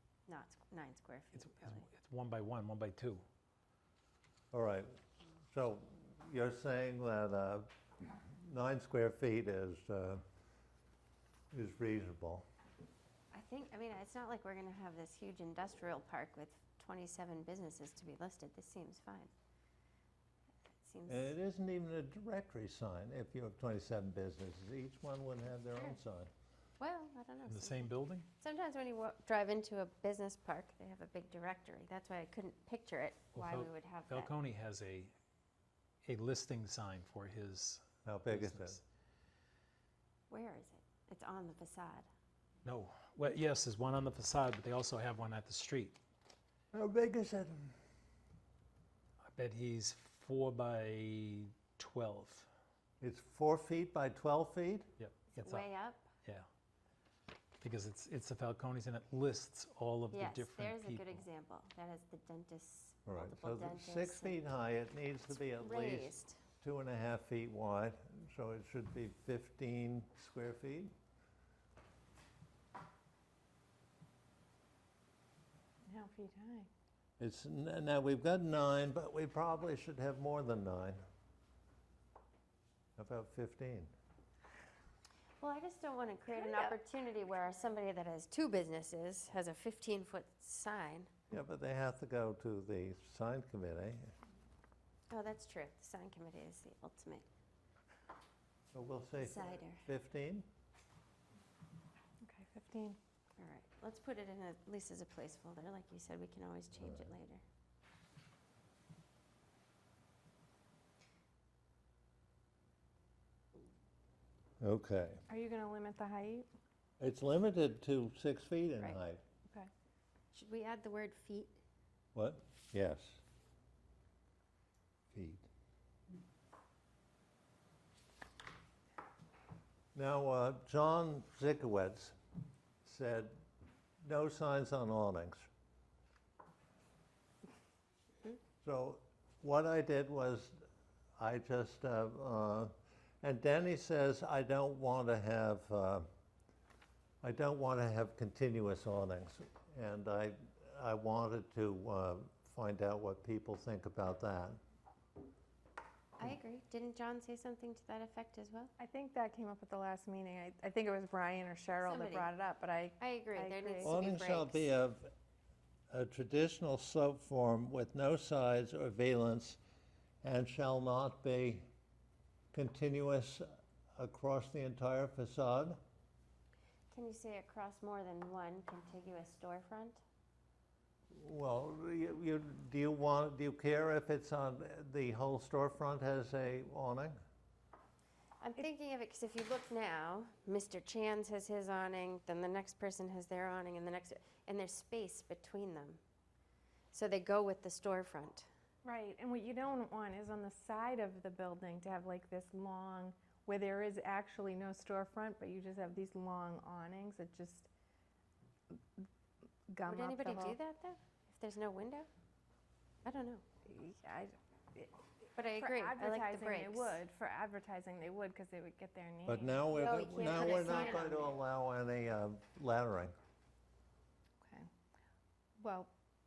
Not squ- nine square feet, it's, it's- really. it's one by one, one by two. All right, so you're saying that uh, nine square feet is, uh, is reasonable. I think, I mean, it's not like we're going to have this huge industrial park with 27 businesses to be listed. This seems fine. It seems, And Uh, it isn't even a directory sign, if you have 27 businesses, each one would have their own sign. well, I don't know. In the some- same building? Sometimes when you wa- drive into a business park, they have a big directory. That's why I couldn't picture it, Well, why Fal- we would have that. Falcone has a, a listing sign for his How big is business. it? Where is it? It's on the facade. No, well, yes, there's one on the facade, but they also have one at the street. How big is it? I bet he's four by 12. It's four feet by 12 feet? Yep. Is it it's up. way up? Yeah. Because it's, it's the Falcones and it lists all of the Yes, different there's a people. good example. That is the dentist's, All right, multiple so the dentists. six and feet high, it needs to be at least raised. two and a half feet wide, so it should be 15 square feet? How feet high? It's, n- now, we've got nine, but we probably should have more than nine. How About 15. Well, I just don't want to create an Kinda. opportunity where somebody that has two businesses has a 15-foot sign. Yeah, but they have to go to the sign committee, Oh, that's true. The sign committee is the ultimate so we'll say decider. 15? Okay, 15. All right, let's put it in at least as a placeholder. Like you said, we can always change it later. Okay. Are you going to limit the height? It's limited to six feet in Right. height. Okay. Should we add the word feet? What? Yes. Feet. Now, uh, John Zikowitz said, "No signs on awnings." So what I did was, I just, uh, uh, and Danny says, "I don't want to have." Uh, I don't want to have continuous awnings, and I, I wanted to uh, find out what people think about that. I agree. Didn't John say something to that effect as well? I think that came up at the last meeting. I, I think it was Brian or Cheryl Somebody. that brought it up, but I, I agree. I there agree. needs to be Awning breaks. shall be of a traditional slope form with no sides or valance and shall not be continuous across the entire facade. Can you say across more than one contiguous storefront? Well, you, you, do you want, do you care if it's on, the whole storefront has a awning? I'm thinking of it because if you look now, Mr. Chan's has his awning, then the next person has their awning, and the next, and there's space between them. So they go with the storefront. right. And what you don't want is on the side of the building to have like this long, where there is actually no storefront, but you just have these long awnings that just gum Would up the anybody whole- do that though? If there's no window? I don't know. I, But I for agree. I advertising, like the breaks. they would. For advertising, they would because they would get their name. But now we're, No, you can't now put a we're sign not on going to there. allow any uh, laddering. Okay. Well,